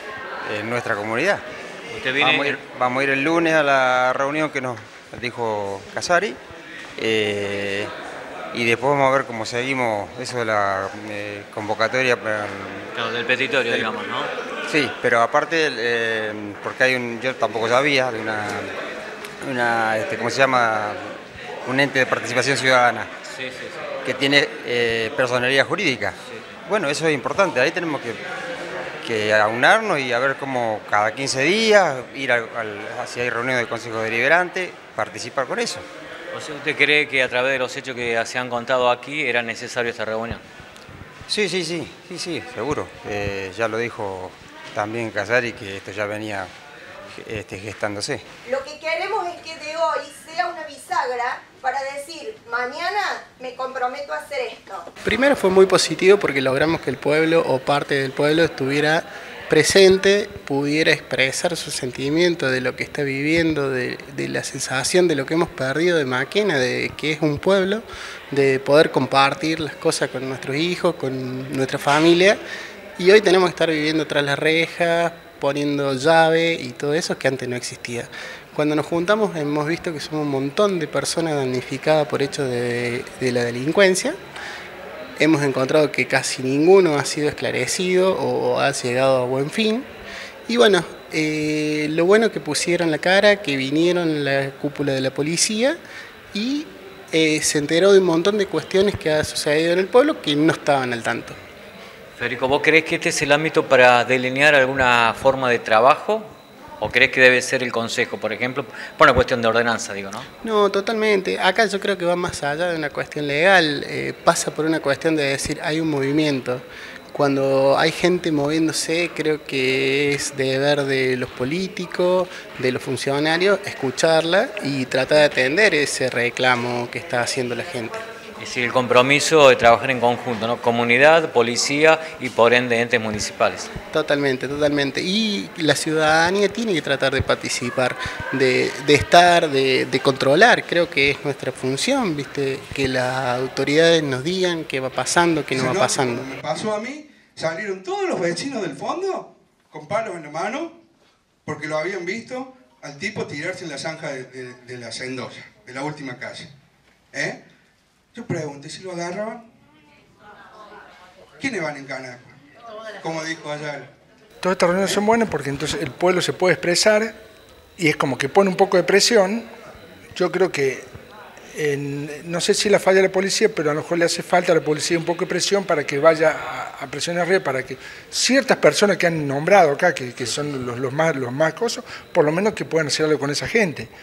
en nuestra comunidad. vamos, a ir, el lunes a la reunión que nos dijo Casari eh, y después vamos a ver cómo seguimos eso de la eh, convocatoria. del petitorio, digamos, ¿no? Sí, pero aparte, eh, porque hay un, yo tampoco sabía, de una, una este, ¿cómo se llama? Un ente de participación ciudadana que tiene eh, personalidad jurídica. Bueno, eso es importante, ahí tenemos que, que aunarnos y a ver cómo cada 15 días ir al, si hay reunión del Consejo Deliberante, participar con eso. O sea, ¿usted cree que a través de los hechos que se han contado aquí era necesario esta reunión? Sí, sí, sí, sí, sí, seguro. Eh, ya lo dijo también Casari que esto ya venía este, gestándose. Lo que queremos es que de hoy sea una bisagra para decir, mañana me comprometo a hacer esto. Primero fue muy positivo porque logramos que el pueblo o parte del pueblo estuviera presente, pudiera expresar su sentimiento de lo que está viviendo, de, la sensación de lo que hemos perdido de Maquena, de que es un pueblo, de poder compartir las cosas con nuestros hijos, con nuestra familia. Y hoy tenemos que estar viviendo tras las rejas, poniendo llave y todo eso que antes no existía. Cuando nos juntamos hemos visto que somos un montón de personas damnificadas por hecho de, la delincuencia. Hemos encontrado que casi ninguno ha sido esclarecido o ha llegado a buen fin. Y bueno, eh, lo bueno que pusieron la cara, que vinieron la cúpula de la policía y eh, se enteró de un montón de cuestiones que ha sucedido en el pueblo que no estaban al tanto. Federico, ¿vos crees que este es el ámbito para delinear alguna forma de trabajo? ¿O crees que debe ser el Consejo, por ejemplo, por una cuestión de ordenanza, digo, no? No, totalmente. Acá yo creo que va más allá de una cuestión legal, eh, pasa por una cuestión de decir, hay un movimiento. Cuando hay gente moviéndose, creo que es deber de los políticos, de los funcionarios, escucharla y tratar de atender ese reclamo que está haciendo la gente. Es decir, el compromiso de trabajar en conjunto, ¿no? Comunidad, policía y por ende entes municipales. Totalmente, totalmente. Y la ciudadanía tiene que tratar de participar, de, estar, de, controlar. Creo que es nuestra función, ¿viste? Que las autoridades nos digan qué va pasando, qué no, va pasando. Me pasó a mí, salieron todos los vecinos del fondo con palos en la mano porque lo habían visto al tipo tirarse en la zanja de, de la Sendosa, de la última calle. ¿Eh? Yo pregunté si lo agarraban. ¿Quiénes van en Canadá? Como dijo allá. Todas estas reuniones son buenas porque entonces el pueblo se puede expresar y es como que pone un poco de presión. Yo creo que, no sé si la falla de la policía, pero a lo mejor le hace falta a la policía un poco de presión para que vaya a, presionar arriba, para que ciertas personas que han nombrado acá, que, son los, más, los más cosos, por lo menos que puedan hacer algo con esa gente.